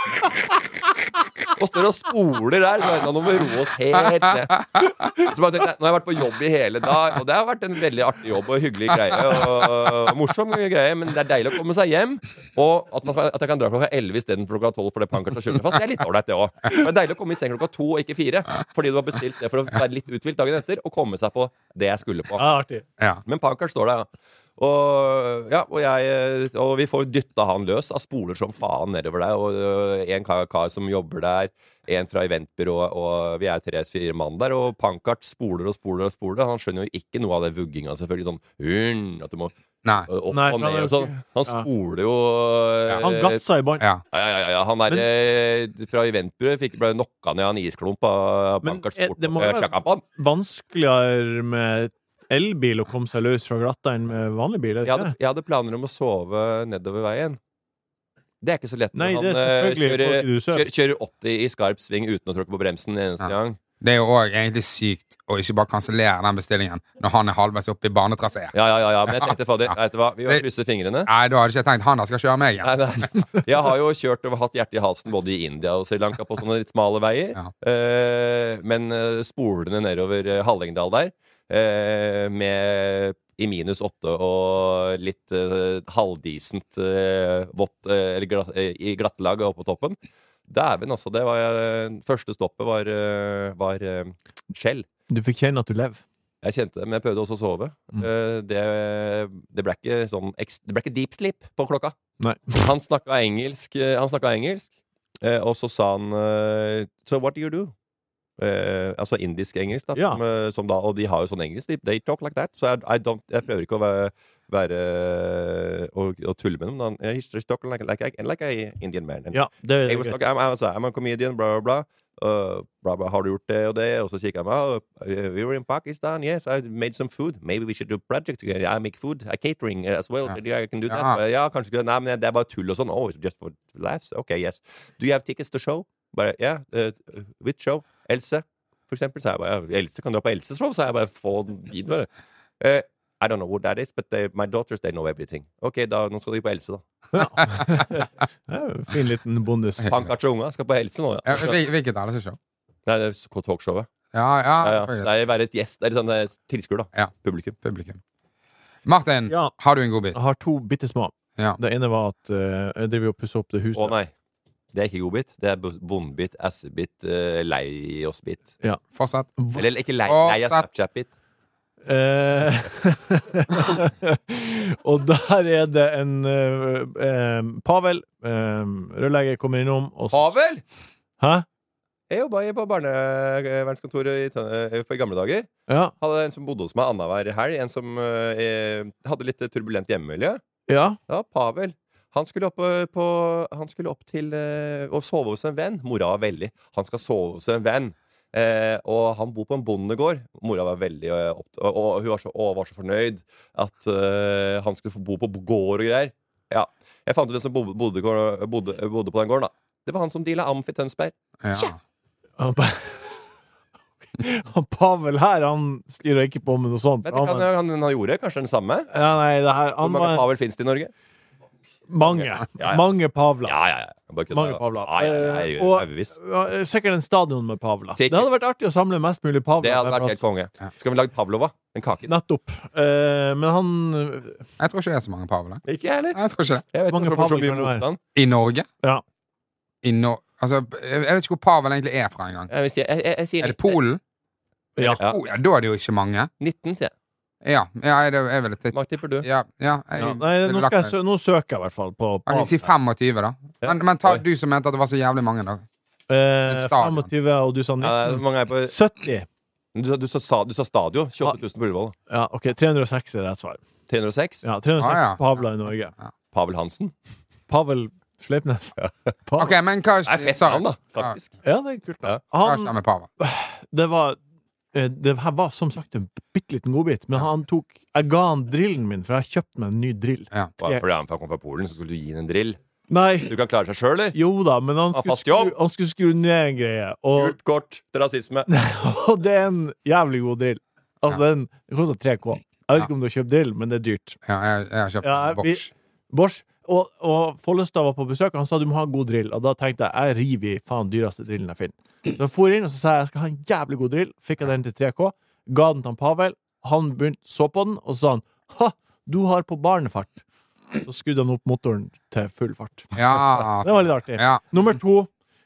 Og står og spoler der. Så jeg, nå må vi roe oss helt ned. Så bare tenkte jeg, Nå har jeg vært på jobb i hele dag, og det har vært en veldig artig jobb og hyggelig greie. Og morsom greie, men det er deilig å komme seg hjem. Og at, man, kan- at jeg kan dra klokka 11 istedenfor klokka 12 fordi Pankaj har kjørt meg fast, det er litt ålreit, det òg. Det er deilig å komme i seng klokka to og ikke fire, fordi du har bestilt det for å være litt uthvilt dagen etter, og komme seg på det jeg skulle på. Ja, artig. Ja. Men Pankaj står der, ja. Og, ja, og, jeg, eh, og vi får dytta han løs. Han spoler som faen nedover der. Og øh, en kar, kar som jobber der, en fra eventbyrået, og vi er tre-fire mann der. Og Pankaj spoler og spoler og spoler. Han skjønner jo ikke noe av det vugginga, selvfølgelig. Sånn «Hurn», at du må Nei. øh, opp Nei, for og han ned er og jo sånn. ikke- Han Ja. spoler jo øh, Han gassa i bånn. Ja. ja, ja, ja, ja. Han der øh, fra eventbyrået fikk- ble knocka ned av en isklump av Men, Pankaj. eh, det må sport- jo øh, være- sjakka på han. Vanskeligere med elbil å komme seg løs fra glatta enn med vanlig bil? er det Jeg ikke hadde, jeg hadde planer om å sove nedover veien. Det er ikke så lett når Nei, det er han eh, selvfølgelig kjører, folk du ser. kjører, kjører 80 i skarp sving uten å tråkke på bremsen en eneste gang. Det er jo òg egentlig sykt å ikke bare kansellere den bestillingen når han er halvveis oppe i barnetrasé. Ja, ja, ja, ja, men jeg tenkte fader, Ja. vet du hva, vi må Det- krysse fingrene. Nei, da hadde jeg ikke tenkt han der skal kjøre meg igjen. Nei, nei. Jeg har jo kjørt og hatt hjertet i halsen både i India og Sri Lanka på sånne litt smale veier. Ja. Eh, men eh, spolene nedover eh, Hallingdal der, eh, med i minus åtte og litt eh, halvdisent eh, vått eh, eller glatt, eh, i glattlag oppå toppen. Dæven, altså. Det var eh, Første stoppet var, eh, var eh, Skjell. det? Du fikk kjenne at du lever. Jeg kjente det, men jeg prøvde også å sove. Mm. Eh, det, det, ble ikke sånn, eks- det ble ikke deep sleep på klokka. Nei. Han snakka engelsk, eh, han snakket engelsk eh, og så sa han eh, So what do you do? Eh, altså indisk-engelsk, da, Ja. som, eh, som da. Og de har jo sånn engelsk. de- They talk like that. Så jeg, I don't, jeg prøver ikke å være, være å, å tulle med dem. men han- He's just talking like, like, like, like a Indian man. And Ja, det er jeg was greit. like, I'm, I'm, sorry, I'm a comedian, bla, bla, bla. Uh, bla, bla. Har du gjort det og det? Og så kikket jeg meg. Oh, uh, we were in Pakistan, yes, I made some food. Maybe we should do project together. I make food, I catering uh, as well. Ja. Yeah, I can do that. Ja. Uh, ja, kanskje ikke. Nei, men det er bare tull og sånn. Oh, it's just for laughs. Ok, yes. Do you have tickets to show? Bare, yeah, uh, which show? Else, for eksempel. Så jeg bare, ja, Else, kan du dra på Elses show? Så jeg bare, få den dit, bare. Eh, I don't know what that is, but they, my daughters, they know everything. Ok, da, nå skal de på Else, da. Det er jo en Fin liten bonus. Pankart og unga skal på Else nå, Ja, ja. hvil- Hvilket ellers show? Nei, det er talkshowet. Ja, ja, ja, ja. selvfølgelig. Det er være et gjest, eller sånn eh, tilskuer, da. Ah, Ja. Publikum. Publikum. Martin, Ja. har du en god bit? Jeg har to bitte små. Ja. Det ene var at eh, jeg driver og pusser opp det huset. Å nei. Det er ikke godbit. Det er bo- vondbit, assebit, eh, lei oss-bit. Fortsett. Eller eller ikke lei, Å, lei av satt. Snapchat-bit. Eh, og der er det en eh, eh, Pavel, eh, rørlegger, kommer innom. Og så- Pavel! Hæ? Jeg jobba i- på barnevernskontoret i, Tønne- eh, for i gamle dager. Ja. Hadde en som bodde hos meg annenhver helg. En som eh, eh, hadde litt turbulent hjemmemiljø. ja. Ja, Pavel. Han skulle opp, eh, på, han skulle opp til eh, å sove hos en venn. Mora var veldig Han skal sove hos en venn. Eh, og han bor på en bondegård. Mora var veldig eh, opp, og, og hun var så, og var så fornøyd at eh, han skulle få bo på gård og greier. Ja. Jeg fant ut hvem som bodde, bodde, bodde, bodde på den gården. da Det var han som deala amf i Tønsberg. Ja. Han, pa han Pavel her, han styrer ikke på med noe sånt. Vet du Han, hva han, han, han gjorde? Kanskje den samme? ja, nei, det her, Hvor han mange var Pavel fins det i Norge? mange. ja. Mange Pavler. Ja, ja, ja. Jeg bare kødder, Mange da. Pavler. Ja, ja, ja, jeg er Eh, og- overbevist. Ja, Sikkert en stadion med Pavla. Sikkert. Det hadde vært artig å samle mest mulig Pavla. Det på hadde en vært helt plass. konge. Skal vi lage Pavlova? En kake? Nettopp. Eh, men han Jeg tror ikke det er så mange Pavler. Ikke jeg heller. Jeg tror ikke det. Jeg vet Mange ikke hvorfor det får Pavel så mye kan det være. motstand. I Norge? Ja. I Nor altså, jeg jeg vet ikke hvor Pavel egentlig er fra engang. Jeg, vil si- jeg, jeg, jeg sier Er det Polen? Ja. Ja. Oh, ja, da er det jo ikke mange. 19, sier jeg. Ja, ja det er vel et Mark, tipper du? Ja, ja jeg, ja, Nei, nå, skal jeg, sø- nå søker jeg i hvert fall på Ok, Si Pavla. 25, da. Ja. Men, men ta Oi. du som mente at det var så jævlig mange, da. Eh, et stadion. 25, og du sa Ja, hvor 19. mange er på 70. Du, sa- du, sa, sta- du sa stadio. 28 000 på Ullevål. Ja, OK. 306 er rett svar. 306. Ja, 306 Ah, ja. Pavla i Norge. Pavel Hansen. Pavel Sleipnes. Pavel. Ok, men hva Det er fett sorry. navn, da. Faktisk. Ja, det er kult. da. Hva Han, skjer med Pavel? det var eh, Det her var som sagt en bitte liten godbit, men han tok Jeg ga han drillen min, for jeg har kjøpt meg en ny drill. Bare fordi han kom fra Polen, så skulle du gi ham en drill. Nei, Du kan klare seg sjøl, eller? jo da, men han Ha skulle fast jobb. skru, han skulle skru ned en greie, og, Gult kort til rasisme. og det er en jævlig god drill. Altså, den, den koster 3K. Jeg vet ikke om du har kjøpt drill, men det er dyrt. Ja, jeg, jeg har kjøpt Ja, en vi- boks. Bård og, og Follestad var på besøk, og han sa du må ha en god drill. Og da tenkte jeg jeg river i faen dyreste drillen jeg finner. Så jeg for inn og så sa jeg, jeg skal ha en jævlig god drill. Fikk jeg den til 3K. Ga den til han Pavel. Han begynte så på den, og så sa han ha, du har på barnefart. Så skrudde han opp motoren til full fart. Ja. Det var litt artig. ja. Nummer to.